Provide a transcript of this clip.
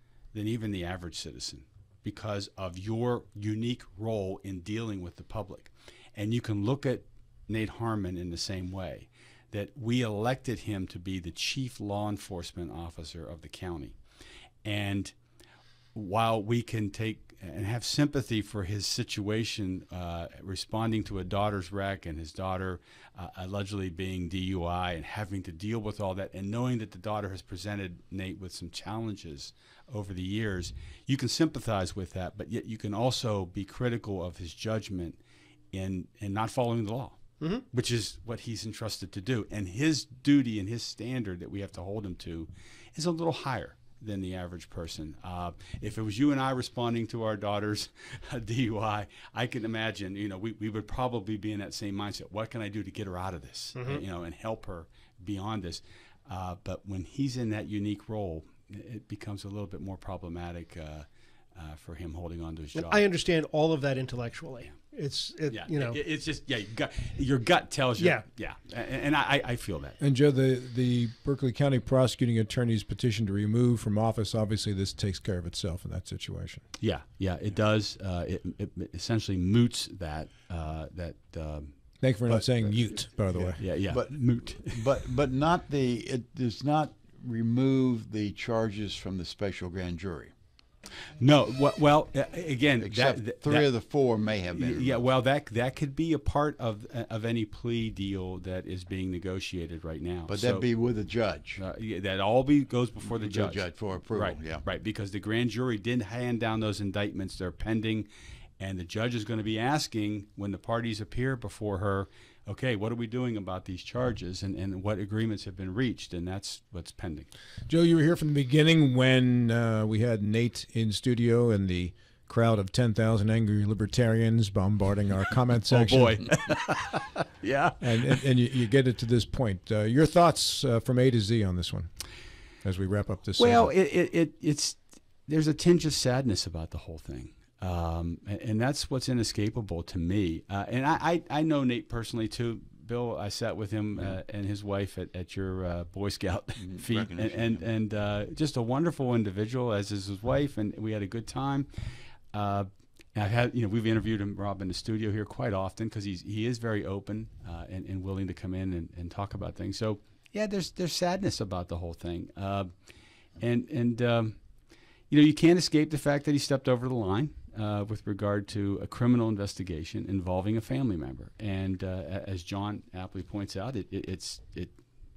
than even the average citizen because of your unique role in dealing with the public. And you can look at Nate Harmon in the same way that we elected him to be the chief law enforcement officer of the county. And while we can take and have sympathy for his situation, uh, responding to a daughter's wreck and his daughter uh, allegedly being DUI and having to deal with all that, and knowing that the daughter has presented Nate with some challenges over the years, you can sympathize with that, but yet you can also be critical of his judgment in in not following the law. Mm-hmm. Which is what he's entrusted to do. And his duty and his standard that we have to hold him to is a little higher than the average person. Uh, if it was you and I responding to our daughter's DUI, I can imagine, you know, we, we would probably be in that same mindset. What can I do to get her out of this, mm-hmm. you know, and help her beyond this? Uh, but when he's in that unique role, it becomes a little bit more problematic uh, uh for him holding on to his job. I understand all of that intellectually. It's it, yeah, you know. It, it's just yeah you got, your gut tells you. Yeah. Yeah. And, and I, I feel that. And Joe the the Berkeley County prosecuting attorney's petition to remove from office obviously this takes care of itself in that situation. Yeah. Yeah it does. Uh, it, it, essentially moots that uh, that um, thank you for but, not saying mute by the yeah, way. yeah yeah. But moot. but but not the it does not remove the charges from the special grand jury no, well, again, Except that, three that, of the four may have been. Yeah, well, that that could be a part of of any plea deal that is being negotiated right now. But so, that'd be with a judge. Uh, yeah, that all be goes before the, the judge. judge for approval. Right, yeah, right. Because the grand jury didn't hand down those indictments; they're pending, and the judge is going to be asking when the parties appear before her okay, what are we doing about these charges and, and what agreements have been reached? And that's what's pending. Joe, you were here from the beginning when uh, we had Nate in studio and the crowd of 10,000 angry libertarians bombarding our comment section. oh, boy. yeah. And, and, and you, you, get it to this point. Uh, your thoughts uh, from A to Z on this one as we wrap up this Well, it, it, it, it's there's a tinge of sadness about the whole thing. Um, and, and, that's what's inescapable to me. Uh, and I, I, I, know Nate personally too. Bill, I sat with him uh, and his wife at, at your uh, Boy Scout mm-hmm. feet, and and, and uh, just a wonderful individual, as is his wife, and we had a good time. Uh, I've had, you know, we've interviewed him, Rob, in the studio here quite often because he's he is very open uh, and, and willing to come in and, and talk about things. So yeah, there's there's sadness about the whole thing, and and um, you know you can't escape the fact that he stepped over the line uh, with regard to a criminal investigation involving a family member, and uh, as John aptly points out, it, it it's it